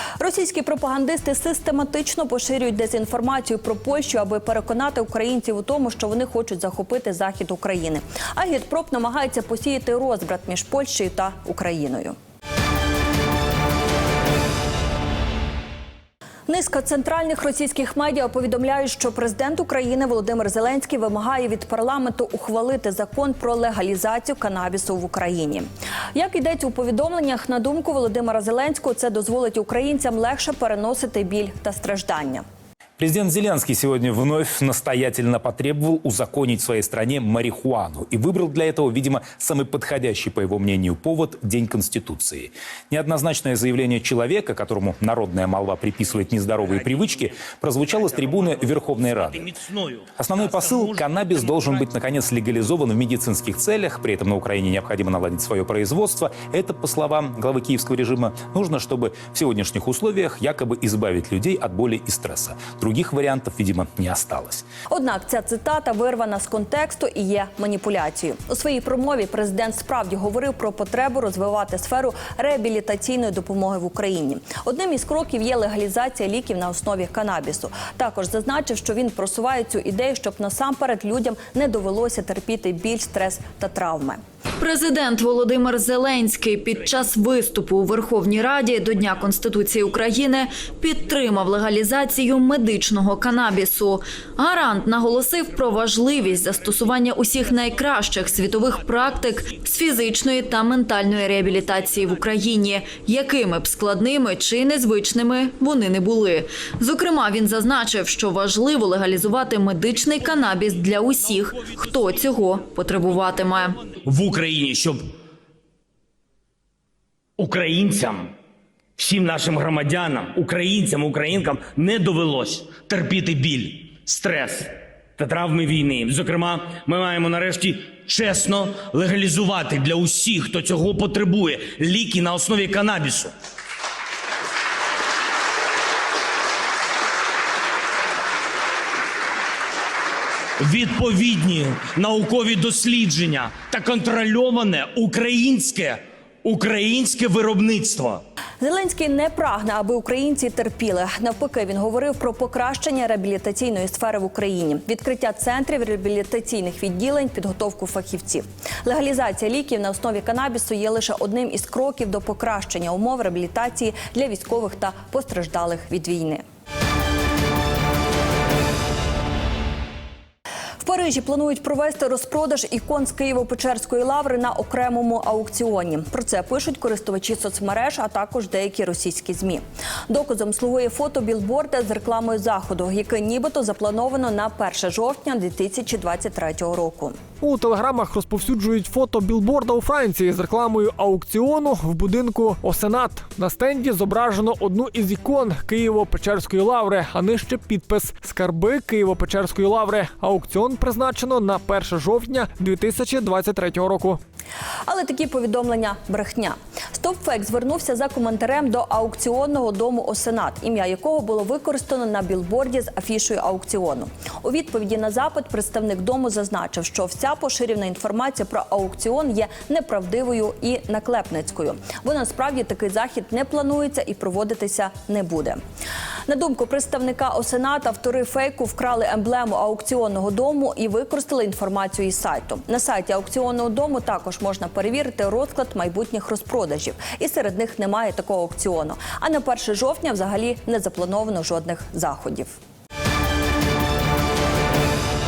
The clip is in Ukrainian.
Російські пропагандисти систематично поширюють дезінформацію про Польщу, аби переконати українців у тому, що вони хочуть захопити захід України. А гідпроп намагається посіяти розбрат між Польщею та Україною. Низка центральних російських медіа повідомляють, що президент України Володимир Зеленський вимагає від парламенту ухвалити закон про легалізацію канабісу в Україні. Як йдеться у повідомленнях, на думку Володимира Зеленського, це дозволить українцям легше переносити біль та страждання. Президент Зеленский сегодня вновь настоятельно потребовал узаконить в своей стране марихуану и выбрал для этого, видимо, самый подходящий, по его мнению, повод – День Конституции. Неоднозначное заявление человека, которому народная молва приписывает нездоровые привычки, прозвучало с трибуны Верховной Рады. Основной посыл – каннабис должен быть, наконец, легализован в медицинских целях, при этом на Украине необходимо наладить свое производство. Это, по словам главы киевского режима, нужно, чтобы в сегодняшних условиях якобы избавить людей от боли и стресса. Других вариантов, видимо, не осталось. Однак ця цитата вирвана з контексту і є маніпуляцією. У своїй промові президент справді говорив про потребу розвивати сферу реабілітаційної допомоги в Україні. Одним із кроків є легалізація ліків на основі канабісу. Також зазначив, що він просуває цю ідею, щоб насамперед людям не довелося терпіти біль, стрес та травми. Президент Володимир Зеленський під час виступу у Верховній Раді до Дня Конституції України підтримав легалізацію медичного канабісу. Гарант наголосив про важливість застосування усіх найкращих світових практик з фізичної та ментальної реабілітації в Україні, якими б складними чи незвичними вони не були. Зокрема, він зазначив, що важливо легалізувати медичний канабіс для усіх, хто цього потребуватиме. в Україні, щоб українцям, всім нашим громадянам, українцям, українкам не довелось терпіти біль, стрес та травми війни. Зокрема, ми маємо нарешті чесно легалізувати для усіх, хто цього потребує, ліки на основі канабісу. Відповідні наукові дослідження та контрольоване українське українське виробництво. Зеленський не прагне, аби українці терпіли. Навпаки, він говорив про покращення реабілітаційної сфери в Україні, відкриття центрів реабілітаційних відділень, підготовку фахівців. Легалізація ліків на основі канабісу є лише одним із кроків до покращення умов реабілітації для військових та постраждалих від війни. Парижі планують провести розпродаж ікон з Києво-Печерської лаври на окремому аукціоні. Про це пишуть користувачі соцмереж, а також деякі російські змі. Доказом слугує фото білборда з рекламою заходу, яке нібито заплановано на 1 жовтня 2023 року. У телеграмах розповсюджують фото білборда у Франції з рекламою аукціону в будинку Осенат. На стенді зображено одну із ікон Києво-Печерської лаври, а нижче підпис Скарби Києво-Печерської лаври. Аукціон призначено на 1 жовтня 2023 року. Але такі повідомлення брехня. StopFake звернувся за коментарем до аукціонного дому Осенат, ім'я якого було використано на білборді з афішою аукціону. У відповіді на запит представник дому зазначив, що вся поширена інформація про аукціон є неправдивою і наклепницькою. Бо насправді такий захід не планується і проводитися не буде. На думку представника Осенат, автори фейку вкрали емблему аукціонного дому і використали інформацію із сайту. На сайті аукціонного дому також можна перевірити розклад майбутніх розпродажів, і серед них немає такого аукціону. А на 1 жовтня взагалі не заплановано жодних заходів.